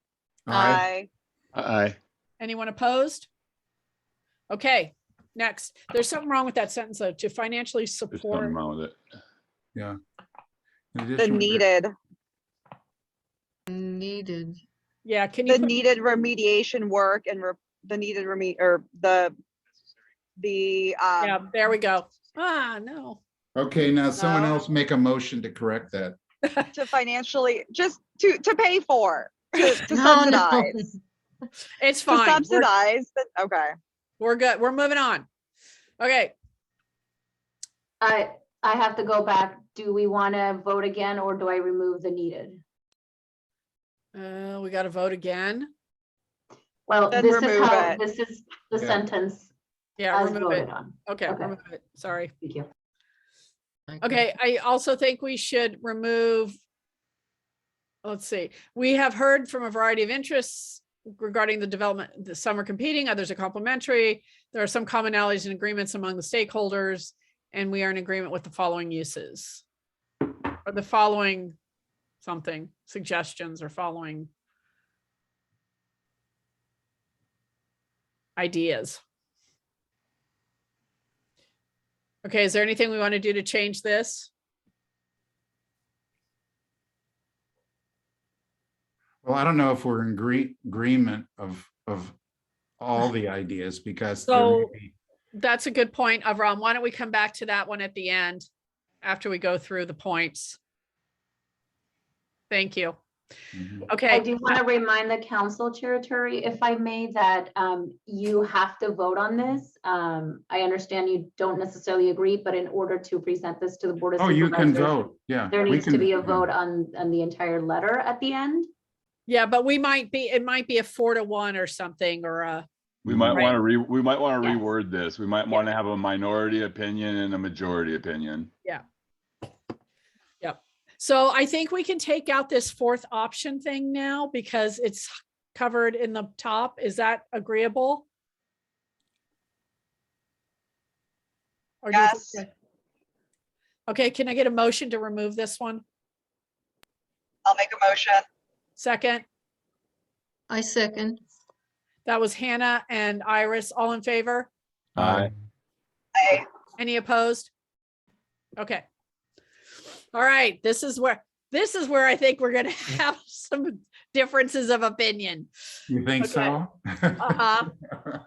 All right. I- Aye. Anyone opposed? Okay, next. There's something wrong with that sentence though, to financially There's something support. wrong with it. In The addition, we- needed, Needed. Yeah, can you, the put- needed remediation work and re- the needed reme, or the, the, yeah, um, there we go. Ah, no. Okay, now someone No. else make a motion to correct that. to financially, just to, to pay for, to to No, no. subsidize. It's To fine. We're, subsidize, the- okay. we're good. We're moving on. Okay, I, I have to go back. Do we want to vote again or do I remove the needed? uh, we got to vote again. Well, Then this is remove how, it. this is the Yeah. sentence Yeah, as remove it. voted on. Okay, Okay. remove it. Sorry. Thank you. Okay, I also think we should remove. Let's see, we have heard from a variety of interests regarding the development, the- some are competing, others are complementary. There are some commonalities and agreements among the stakeholders, and we are in agreement with the following uses. Or the following something, suggestions or following. Ideas. Okay, is there anything we want to do to change this? Well, I don't know if we're in agree- agreement of, of all the ideas because there may So- be- That's a good point, Avram. Why don't we come back to that one at the end after we go through the points? Thank you. Mhm. I Okay, do want to remind the council, Chair Turi, if I may, that um, you have to vote on this. Um, I understand you don't necessarily agree, but in order to present this to the Board of Oh, you can Supervisors, vote, yeah. There we needs to can- be a yeah. vote on, on the entire letter at the end. yeah, but we might be, it might be a four to one or something or a, We might Right. want to re, we might want to Yes. reword this. We might want to have a minority opinion and a majority opinion. so I think we can take out this fourth option thing now because it's covered in the top. Is that agreeable? Or do you think Yes. that- Okay, can I get a motion to remove this one? I'll make a motion. Second? I second. That was Hannah and Iris. All in favor? Aye. I, Any opposed? Okay. All right, this is where, this is where I think we're gonna have some differences of opinion. You think Okay. so? Uh-huh.